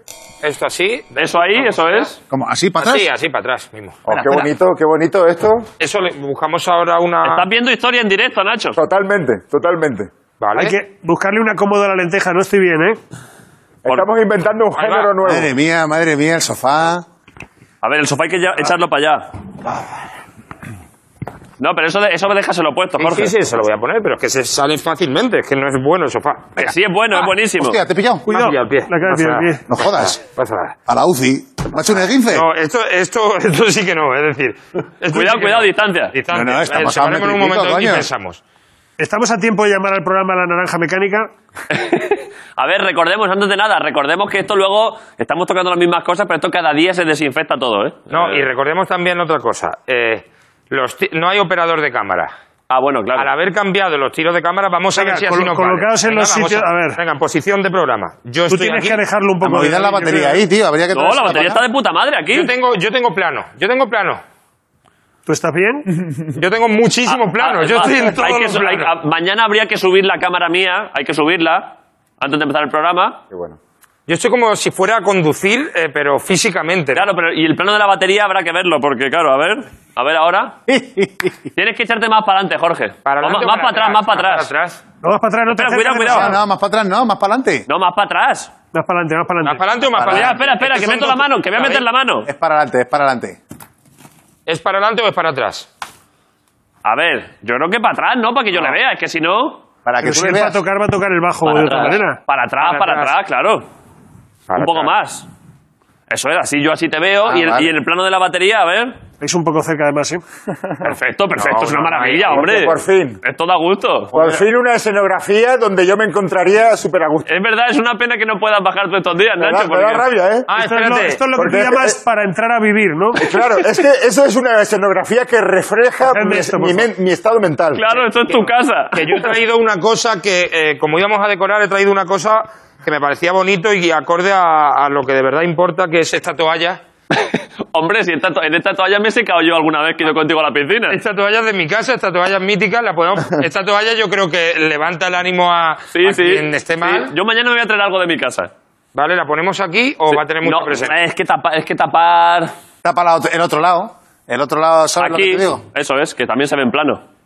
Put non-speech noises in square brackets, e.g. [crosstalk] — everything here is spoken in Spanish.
Esto así. Eso ahí, eso es. ¿Cómo? ¿Así para atrás? Así, así para atrás mismo. Oh, qué bonito, qué bonito esto. Eso le buscamos ahora una. Estás viendo historia en directo, Nacho. Totalmente, totalmente. Vale. Hay que buscarle un acomodo a la lenteja, no estoy bien, ¿eh? Estamos inventando un Ahí va. género nuevo. Madre mía, madre mía, el sofá. A ver, el sofá hay Ah. que ya- echarlo para allá. No, pero eso, de, eso déjaselo puesto, Sí, Jorge. Sí, sí, se lo voy a poner, pero es que se sale fácilmente. Es que no es bueno el sofá. Que sí es Ah. bueno, es buenísimo. Hostia, te he pillado. Cuidado. pillado el pie. La cara No pasa de pie, nada. pie. No jodas. Pasa nada. A la UCI. ¿Me ha hecho un esguince? No, esto, esto, [laughs] esto sí que no, es decir. esto Cuidado, sí que cuidado, no. distancia. Distancia. No, no, estamos Eh, separemos a en un un metrito, momento y coño. pensamos. ¿Estamos a tiempo de llamar al programa La Naranja Mecánica? [laughs] A ver, recordemos, antes de nada, recordemos que esto luego estamos tocando las mismas cosas, pero esto cada día se desinfecta todo, ¿eh? No, Eh, y recordemos también otra cosa. Eh, los ti- no hay operador de cámara. Ah, bueno, Al claro. haber cambiado los tiros de cámara, vamos a Venga, ver si colo- así nos colocaos en vale. los vamos sitios- a ver. Venga, en posición de programa. Yo Tú estoy tienes aquí. que alejarlo un La poco. movida de- la batería ahí, tío. Habría que No, traerse la batería está para de puta madre aquí. Yo tengo, yo tengo plano. Yo tengo plano. ¿eh? ¿Tú estás [laughs] bien? Yo tengo muchísimos planos. Ah, yo ah, estoy en hay todos que los su- hay- planos. ah, mañana habría que subir la cámara mía, hay que subirla antes de empezar el programa. Yo estoy como si fuera a conducir, eh, pero físicamente. ¿no? Claro, pero y el plano de la batería habrá que verlo, porque claro, a ver, a ver ahora. Tienes que echarte más para adelante, Jorge. Para O ma- adelante o más para atrás, más para Más atrás. para atrás. No vas para atrás, no te Espera, acerques cuidado, demasiado. cuidado. No, no, más para atrás, no, más para adelante. No, más para atrás. Más para adelante, más ¿Más para adelante. para adelante o más para Espera, atrás? espera, espera, que meto la mano, que voy a meter la mano. Es para adelante, es para adelante. ¿Es para adelante o es para atrás? A ver, yo creo que para atrás, ¿no? Para que yo le vea, es que si no. Para que Pero tú si le él va a veas. tocar, va a tocar el bajo Para de otra atrás, manera. para atrás, Para para atrás. atrás, claro. Un poco más. Eso es, así yo así te veo Ah, y, en- vale. y en el plano de la batería, a ver. Es un poco cerca además, ¿eh? [laughs] Perfecto, perfecto. No, es una no, no, maravilla, no, hombre. por fin. Esto da gusto. Por fin una escenografía donde yo me encontraría súper a gusto. Es verdad, es una pena que no puedas bajar tú estos días, Me da- Nacho. me da rabia, ¿eh? Ah, esto, es espérate. lo, esto es lo que Porque- tú llamas para entrar a vivir, ¿no? Claro, es que eso es una escenografía que refleja Hazme mi, esto, por mi men- mi estado mental. Claro, esto es tu casa. Que yo he traído una cosa que, eh, como íbamos a decorar, he traído una cosa que me parecía bonito y acorde a, a lo que de verdad importa, que es esta toalla. Hombre, si en, esta to- en esta toalla me he secado yo alguna vez que he ido contigo a la piscina. Esta toalla es de mi casa, esta toalla es mítica, la [laughs] podemos... Esta toalla yo creo que levanta el ánimo a, Sí, a sí. quien esté sí. mal. Yo mañana me voy a traer algo de mi casa. ¿Vale? ¿La ponemos aquí o Pues va a tener mucha No, presencia? es que, tapa- es que tapar Tapa la ot- el otro lado. El otro lado, ¿sabes aquí, lo que te digo? eso es, que también se ve en plano.